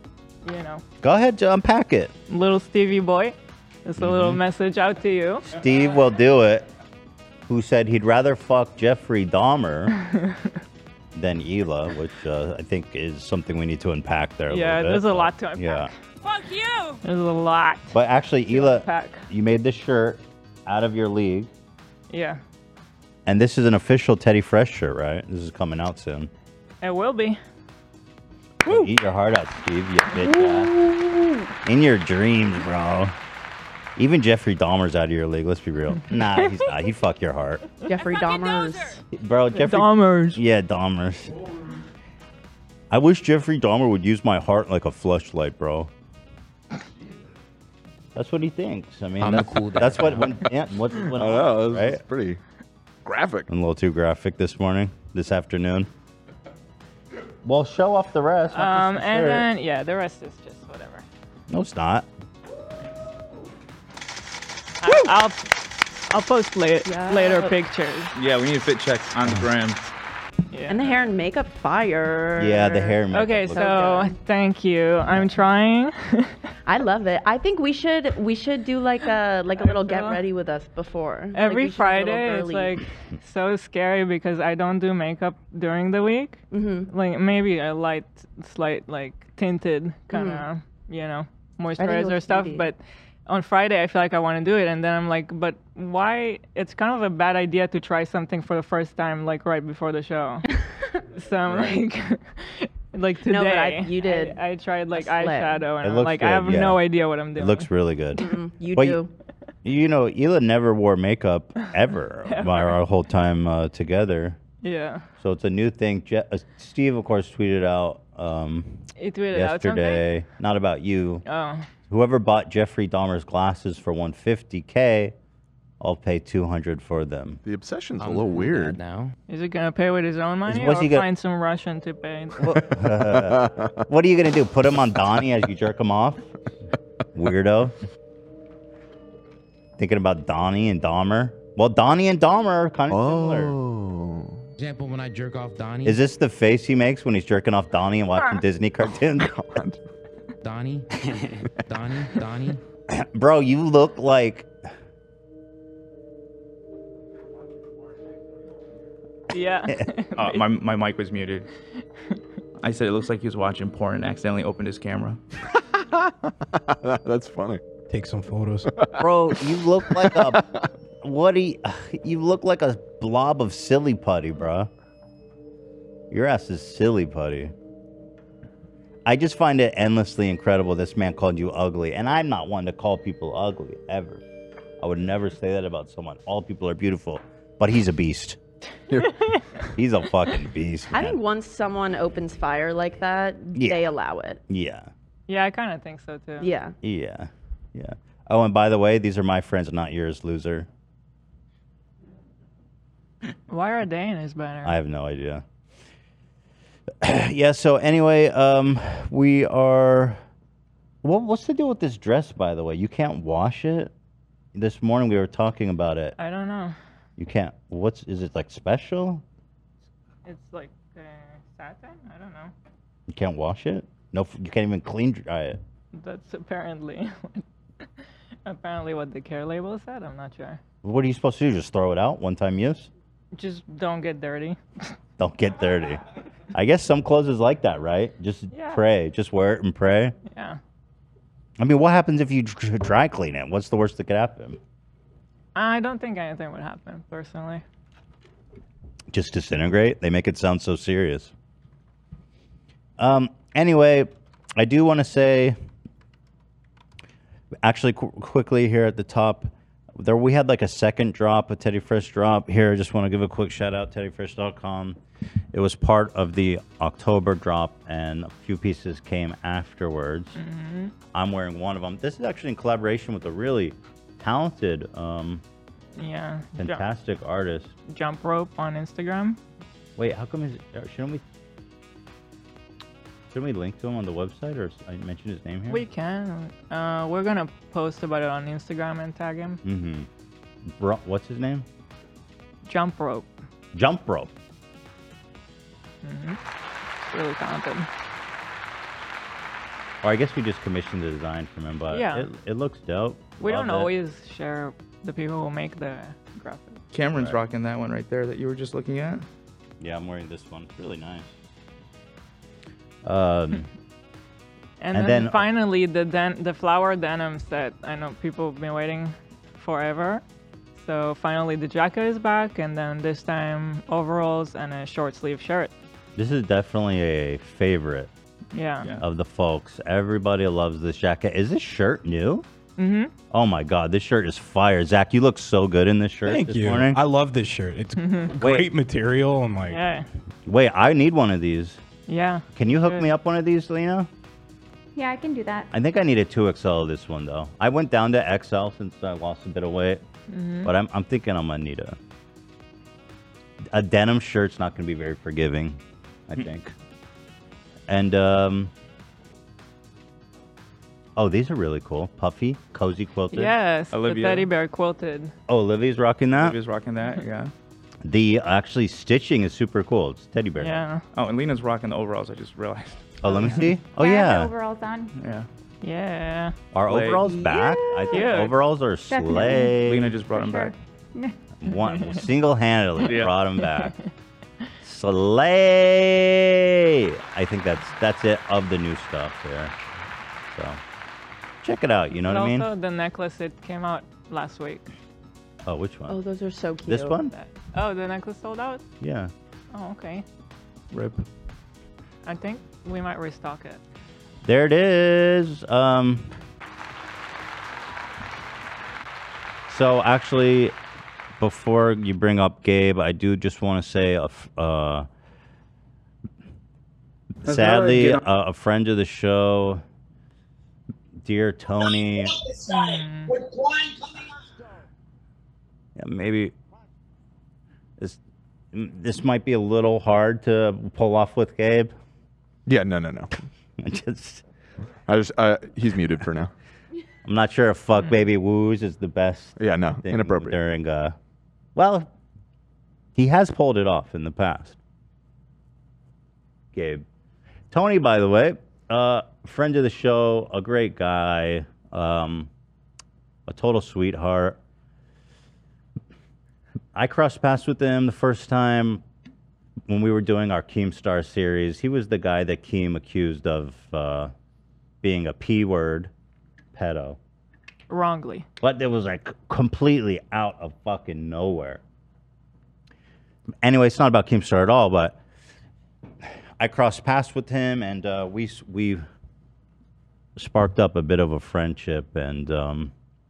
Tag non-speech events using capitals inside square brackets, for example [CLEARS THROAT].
you know, Go ahead to unpack it. little Stevie boy. It's a Mm-hmm. little message out to you. Steve [LAUGHS] will do it, who said he'd rather fuck Jeffrey [LAUGHS] Dahmer than Hila, which uh, I think is something we need to unpack there a yeah, little bit. there's a lot to unpack. Yeah. There's a lot. But actually, Hila, unpack. you made this shirt. out of your league. Yeah, And this is an official Teddy Fresh shirt, right? This is coming out soon. it will be. So eat your heart out, Steve. You bitch ass. Um, In your dreams, bro. Even Jeffrey Dahmer's out of your league. Let's be real. Nah, he's not. He'd fuck your heart, Jeffrey Dahmer's. bro. Jeffrey. Dahmer's. Yeah, Dahmer's. I wish Jeffrey Dahmer would use my heart like a flashlight, bro. That's what he thinks. I mean, I'm that's, cool, that's what. [LAUGHS] When, yeah, what, when, I don't know. It's right? pretty graphic. I'm a little too graphic this morning, this afternoon. Well, show off the rest. Um, and then yeah, the rest is just whatever. no, it's not. I, I'll I'll post la- Yeah. later pictures. Yeah, we need a fit check on the [LAUGHS] gram. Yeah. And the hair and makeup fire. Yeah, the hair. and makeup Okay, looks- so [LAUGHS] thank you. I'm trying. [LAUGHS] I love it. I think we should we should do like a like a little get Angela? ready with us before. Like, Every we should do a little Friday it's girly. [LAUGHS] like so scary because I don't do makeup during the week. Mm-hmm. Like maybe a light, slight like tinted kind of Mm-hmm. you know moisturizer looks stuff, pretty. but. On Friday, I feel like I want to do it, and then I'm like, but why? It's kind of a bad idea to try something for the first time, like right before [LAUGHS] the show. so I'm like, [LAUGHS] like today, No, but I- you did I, I tried like slip. eyeshadow, and It I'm looks like, good, I have yeah. no idea what I'm it doing. looks really good. Mm-hmm. you Wait, do. you know, Hila never wore [LAUGHS] makeup ever by our whole time uh, together. yeah. So it's a new thing. Je- uh, Steve, of course, tweeted out um, It tweeted out something. yesterday, not about you. Oh, Whoever bought Jeffrey Dahmer's glasses for 150K, I'll pay 200 for them. The obsession's a little weird. now. is he gonna pay with his own money what's or he gonna- find some Russian [LAUGHS] to pay? [LAUGHS] What are you gonna do? Put him on Donnie as you jerk him off? Weirdo. Thinking about Donnie and Dahmer. Well, Donnie and Dahmer are kind of similar. Oh. Example, when I jerk off Donnie, Is this the face he makes when he's jerking off Donnie and watching [LAUGHS] Disney cartoons? Donnie, Donnie, Donnie. [LAUGHS] Bro, you look like [LAUGHS] yeah. [LAUGHS] Uh, Um. my, my mic was muted. I said it looks like he was watching porn and accidentally opened his camera. [LAUGHS] That's funny. Take some photos. bro, you look like [LAUGHS] a what do you, [LAUGHS] you look like a blob of silly putty, bro. Your ass is silly putty. I just find it endlessly incredible this man called you ugly, and I'm not one to call people ugly ever. I would never say that about someone. All people are beautiful, but he's a [LAUGHS] beast. he's a fucking beast. I man. think once someone opens fire like that, Yeah. they allow it. yeah. yeah, I kind of think so too. Yeah. Yeah. Yeah. Oh, and by the way, these are my friends, not yours, loser. Why are they in his banner? I have no idea. [CLEARS THROAT] yeah. So anyway, um, we are. What what's the deal with this dress? By the way, you can't wash it. This morning we were talking about it. I, don't know. You can't. What's is it like special? It's like uh, satin. I don't know. You can't wash it. No, f- you can't even clean dry it. That's apparently [LAUGHS] apparently what the care label said. I'm not sure. What are you supposed to do? Just throw it out one time use? Just don't get dirty. Don't get dirty. I guess some clothes is like that, right? Just Yeah. pray. Just wear it and pray. Yeah. I mean, what happens if you dr- dry clean it? What's the worst that could happen? I don't think anything would happen personally. just disintegrate. They make it sound so serious. Um. Anyway, I do want to say, actually, qu- quickly here at the top, there we had like a second drop, a Teddy Fresh drop here. I just want to give a quick shout out, TeddyFresh.com. It was part of the October drop, and a few pieces came afterwards. Mm-hmm. I'm wearing one of them. This is actually in collaboration with a really talented, um, Yeah. Ju- fantastic artist. jump rope on Instagram. Wait, how come is uh, shouldn't we shouldn't we link to him on the website or s- I mentioned his name here? We can. Uh, we're gonna post about it on Instagram and tag him. Mm-hmm. Bro, what's his name? Jump rope. Jump rope. Mm-hmm. Really talented. Or I guess we just commissioned the design from him, but Yeah. it, it looks dope. We don't Love it. always share the people who make the graphic. Cameron's rocking that one right there that you were just looking at. Yeah, I'm wearing this one. It's really nice. Um, And And, then, then- finally, the den- the flower denim set. I know people have been waiting forever. So finally, the jacket is back, and then this time overalls and a short sleeve shirt. This is definitely a favorite Yeah. Yeah. of the folks. Everybody loves this jacket. Is this shirt new? hmm Oh my god, this shirt is fire. Zach, you look so good in this shirt Thank this you. morning. Mm-hmm. I love this shirt. It's Wait. great material and like Yeah. Wait, I need one of these. Yeah. Can you hook Good. me up one of these, Lena? Yeah, I can do that. I think I need a 2XL of this one though. I went down to XL since I lost a bit of weight, Mm-hmm. but I'm, I'm thinking I'm gonna need a a denim shirt's not gonna be very forgiving, I Hmm. think. and um, oh, these are really cool, puffy, cozy quilted. Yes. Olivia. The teddy bear quilted. Oh, Olivia's rocking that. He was rocking that, yeah. The actually stitching is super cool. It's teddy bear. Yeah. Oh, and Lena's rocking the overalls. I just realized. Oh, let me see. Oh I have yeah, the overalls on. Yeah. Yeah. are Like- overalls back? I think Yeah. overalls are Definitely. slay. Lena just brought him Sure. back. [LAUGHS] one single-handedly Yeah. brought him [LAUGHS] back. Slay! I think that's that's it of the new stuff there. So check it out. You know and what I mean? also the necklace that came out last week. Oh, which one? Oh, those are so cute. this one? That- Oh, the necklace sold out. Yeah. Oh, okay. Rip. I think we might restock it. There it is. Um. So actually, before you bring up Gabe, I do just want to say a. f- Uh, That's sadly, how a, I get a friend of the show, dear Tony. Mm-hmm. Yeah, maybe this this might be a little hard to pull off with Gabe. Yeah, no, no, no. [LAUGHS] I just. I just uh, he's muted for now. [LAUGHS] I'm not sure if "fuck baby woos" is the best Yeah, no, thing inappropriate. during. Uh, well, he has pulled it off in the past. Gabe, Tony, by the way, uh, friend of the show, a great guy, um, a total sweetheart. I crossed paths with him the first time when we were doing our Keemstar series. He was the guy that Keem accused of uh, being a p word pedo. Wrongly. But it was like completely out of fucking nowhere. Anyway, it's not about Keemstar at all, but I crossed paths with him and uh, we s- we sparked up a bit of a friendship and um,